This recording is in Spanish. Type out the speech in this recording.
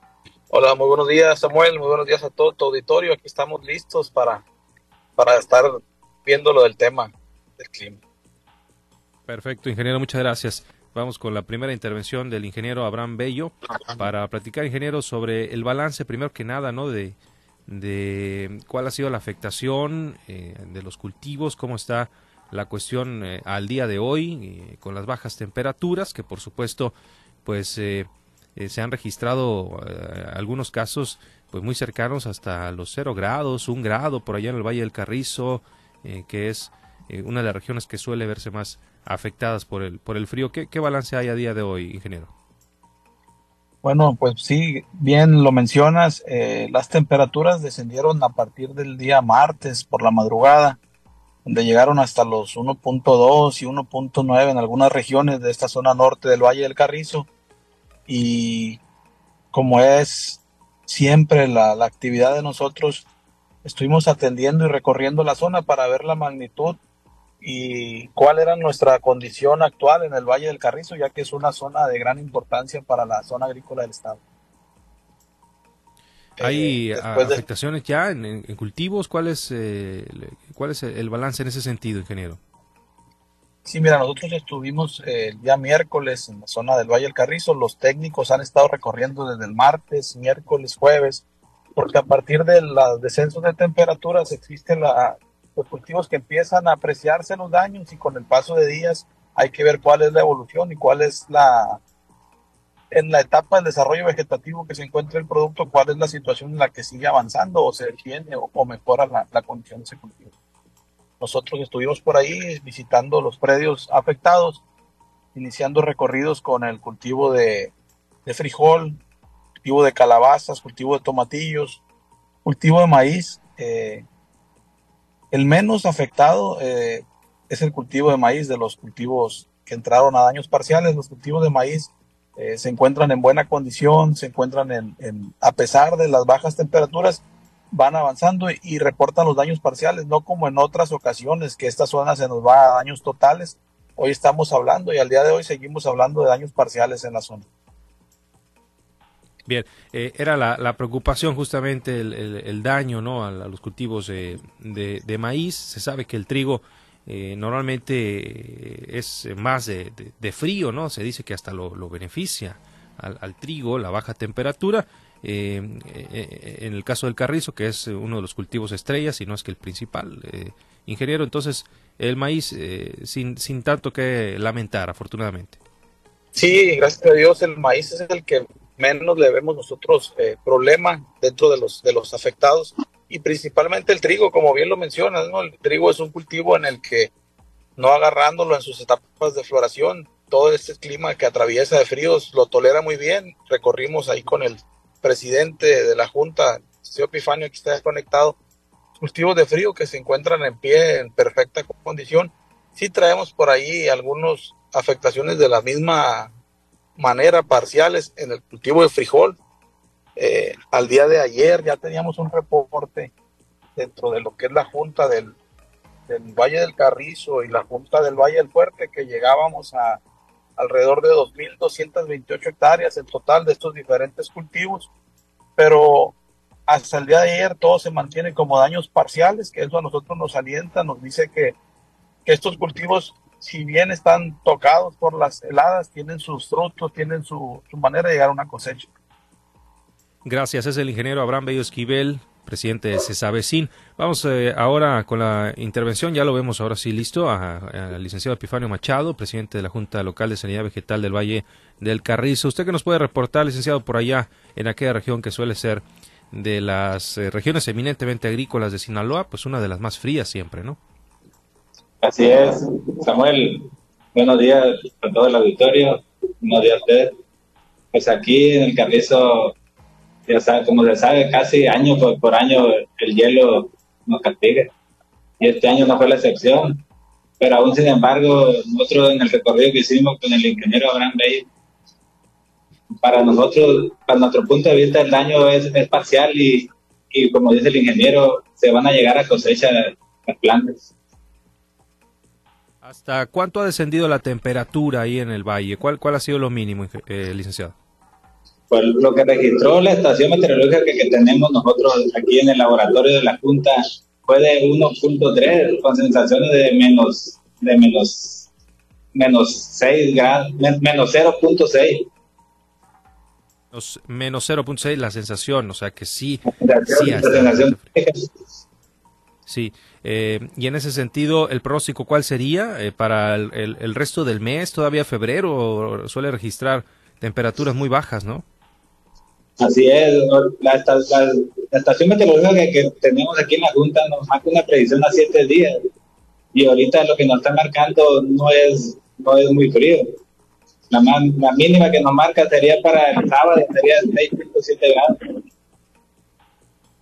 Hola, muy buenos días Samuel, muy buenos días a todo tu auditorio. Aquí estamos listos para, para estar viendo lo del tema del clima. Perfecto, ingeniero, muchas gracias. Vamos con la primera intervención del ingeniero Abraham Bello para platicar, ingeniero, sobre el balance, primero que nada, ¿no? De, de cuál ha sido la afectación eh, de los cultivos, cómo está la cuestión eh, al día de hoy, eh, con las bajas temperaturas, que por supuesto, pues se han registrado algunos casos pues muy cercanos hasta los cero grados, un grado por allá en el Valle del Carrizo, que es una de las regiones que suele verse más afectadas por el, por el frío. ¿Qué, balance hay a día de hoy, ingeniero? Bueno, pues sí, bien lo mencionas, eh, las temperaturas descendieron a partir del día martes por la madrugada, donde llegaron hasta los 1.2 y 1.9 en algunas regiones de esta zona norte del Valle del Carrizo. Y como es siempre la, la actividad de nosotros, estuvimos atendiendo y recorriendo la zona para ver la magnitud y cuál era nuestra condición actual en el Valle del Carrizo, ya que es una zona de gran importancia para la zona agrícola del estado. ¿Hay eh, afectaciones ya en, cultivos? ¿Cuál es, eh, ¿Cuál es el balance en ese sentido, ingeniero? Sí, mira, nosotros estuvimos el eh, día miércoles en la zona del Valle del Carrizo. Los técnicos han estado recorriendo desde el martes, miércoles, jueves, porque a partir del descenso de temperaturas existe la los cultivos que empiezan a apreciarse los daños y con el paso de días hay que ver cuál es la evolución y cuál es la en la etapa del desarrollo vegetativo que se encuentra el producto, cuál es la situación en la que sigue avanzando o se detiene o, mejora la, condición de ese cultivo. Nosotros estuvimos por ahí visitando los predios afectados, iniciando recorridos con el cultivo de, de frijol, cultivo de calabazas, cultivo de tomatillos, cultivo de maíz, eh, el menos afectado eh, es el cultivo de maíz, de los cultivos que entraron a daños parciales. Los cultivos de maíz eh, se encuentran en buena condición, se encuentran en, a pesar de las bajas temperaturas, van avanzando y, reportan los daños parciales, no como en otras ocasiones que esta zona se nos va a daños totales. Hoy estamos hablando y al día de hoy seguimos hablando de daños parciales en la zona. Bien, eh, era la, preocupación justamente el, daño ¿no? a, los cultivos de, maíz. Se sabe que el trigo eh, normalmente es más de, frío, ¿no? Se dice que hasta lo, beneficia al, trigo, la baja temperatura. Eh, en el caso del carrizo, que es uno de los cultivos estrellas, y no es que el principal ingeniero, entonces el maíz sin, sin tanto que lamentar, afortunadamente. Sí, gracias a Dios el maíz es el que menos le vemos nosotros eh, problema dentro de los, de los afectados y principalmente el trigo, como bien lo mencionas, ¿no? El trigo es un cultivo en el que no agarrándolo en sus etapas de floración, todo este clima que atraviesa de fríos lo tolera muy bien. Recorrimos ahí con el presidente de la Junta, señor Epifanio, que está conectado, cultivos de frío que se encuentran en pie en perfecta condición. Sí traemos por ahí algunas afectaciones de la misma manera parciales en el cultivo de frijol. Eh, al día de ayer ya teníamos un reporte dentro de lo que es la Junta del, del Valle del Carrizo y la Junta del Valle del Fuerte que llegábamos a alrededor de 2.228 hectáreas en total de estos diferentes cultivos, pero hasta el día de ayer todo se mantiene como daños parciales, que eso a nosotros nos alienta, nos dice que, que estos cultivos si bien están tocados por las heladas, tienen sus frutos, tienen su, manera de llegar a una cosecha. Gracias, es el ingeniero Abraham Bello Esquivel, presidente de CESAVECIN. Vamos eh, ahora con la intervención, ya lo vemos ahora sí listo, al licenciado Epifanio Machado, presidente de la Junta Local de Sanidad Vegetal del Valle del Carrizo. ¿Usted que nos puede reportar, licenciado, por allá, en aquella región que suele ser de las eh, regiones eminentemente agrícolas de Sinaloa, pues una de las más frías siempre, ¿no? Así es, Samuel. Buenos días a todo el auditorio. Buenos días a ustedes. Pues aquí en el Carrizo, ya sabe, como se sabe, casi año por, año el hielo nos castiga. Y este año no fue la excepción. Pero aún sin embargo, nosotros en el recorrido que hicimos con el ingeniero Abraham Bey, para nosotros, para nuestro punto de vista, el daño es, es parcial y, y como dice el ingeniero, se van a llegar a cosecha las plantas. ¿Hasta cuánto ha descendido la temperatura ahí en el valle? ¿Cuál, cuál ha sido lo mínimo, eh, licenciado? Pues lo que registró la estación meteorológica que, tenemos nosotros aquí en el laboratorio de la Junta fue de 1.3 con sensaciones de menos de menos menos 6 grados, menos 0.6. Menos 0.6 la sensación, o sea que sí. sí, sensación. sí. Eh, y en ese sentido, el pronóstico, ¿cuál sería eh, para el, resto del mes? Todavía febrero suele registrar temperaturas muy bajas, ¿no? Así es. La, estación meteorológica que, tenemos aquí en la Junta nos marca una predicción a siete días. Y ahorita lo que nos está marcando no es, no es muy frío. La, la mínima que nos marca sería para el sábado, sería 6.7 grados